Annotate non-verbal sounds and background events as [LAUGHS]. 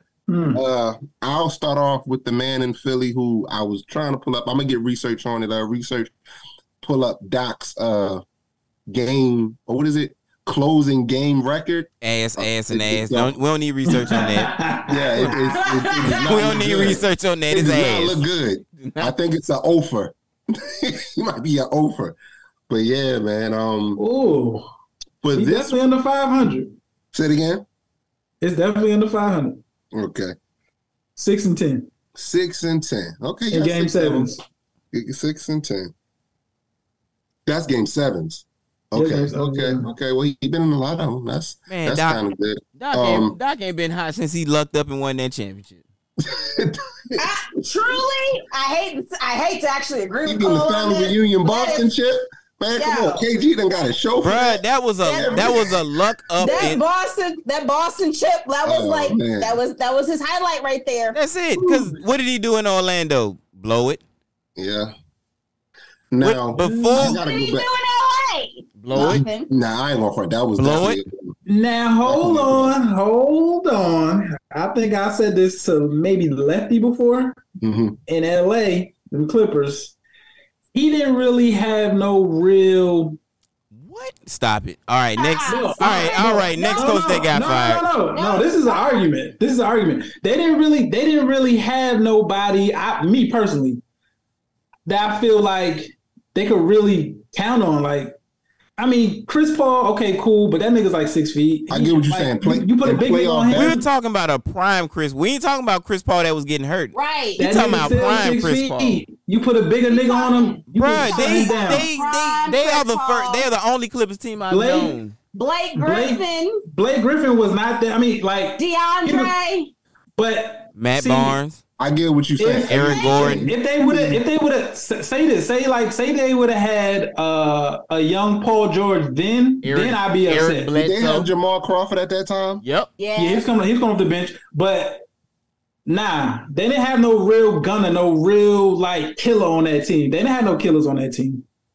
Hmm. Uh, I'll start off with the man in Philly who I was trying to pull up. I'm gonna get research on it. Uh, research, pull up Doc's uh game or what is it? Closing game record. ass, ass, and ass. Don't, we don't need research on that. [LAUGHS] Yeah, it, it's it, it [LAUGHS] We don't need good. research on that. It It's does not look good. I think it's an offer. [LAUGHS] it might be an offer. But yeah, man. Um, Ooh, but he's this definitely under five hundred. say it again. It's definitely under five hundred. Okay, Six and ten six and ten. Okay, in game six of them. sevens. Six and ten. That's game sevens. Okay, game okay, yeah. okay. Well, he been in a lot of them. That's Man, that's Doc, kind of good. Doc, um, ain't, Doc ain't been hot since he lucked up and won that championship. I, [LAUGHS] truly, I hate I hate to actually agree he with been the family reunion That Boston chip. Man, come Yeah. on. KG done got a show for Bruh, that. that was a That- that was a [LAUGHS] luck up That and Boston, that Boston chip, that was Oh, like man. that was that was his highlight right there. that's it. Cause what did he do in Orlando? Blow it. Yeah. Now, What- before- I What gotta did he do in LA? Blow it. Nothing. Nah, I ain't going for it. That was Blow definitely- Now hold on, hold on. I think I said this to maybe Lefty before Mhm. in LA, the Clippers. He didn't really have no real What? Stop it. All right, next. No, all right, all right. Next no, coach that got no, fired. No, no, no, no. This is an argument. This is an argument. They didn't really, they didn't really have nobody. I, me personally, that I feel like they could really count on. Like, I mean, Chris Paul, okay, cool, but that nigga's like six feet. I get what you're Like, saying. Play, you, you put a big nigga playoff on We him. were talking about a prime Chris. We ain't talking about Chris Paul that was getting hurt. Right. You That talking about prime Chris feet. Paul. You put a bigger nigga on him, you Bruh, can they shut down. they they Prime they are the first. They are the only Clippers team I've Blake? known. Blake Blake- Griffin, Blake Griffin was not there. I mean, like, DeAndre. but Matt See, Barnes. I get what you're saying. If- Eric Gordon. If they would have, if they would have, say this, say like, say they would have had uh, a young Paul George, then Eric- then I'd be upset. Did they Bledsoe. have Jamal Crawford at that time? Yep. Yeah. Yeah, he's coming. He's coming off the bench, but nah, they didn't have no real gunner, no real like killer on that team. They didn't have no killers on that team.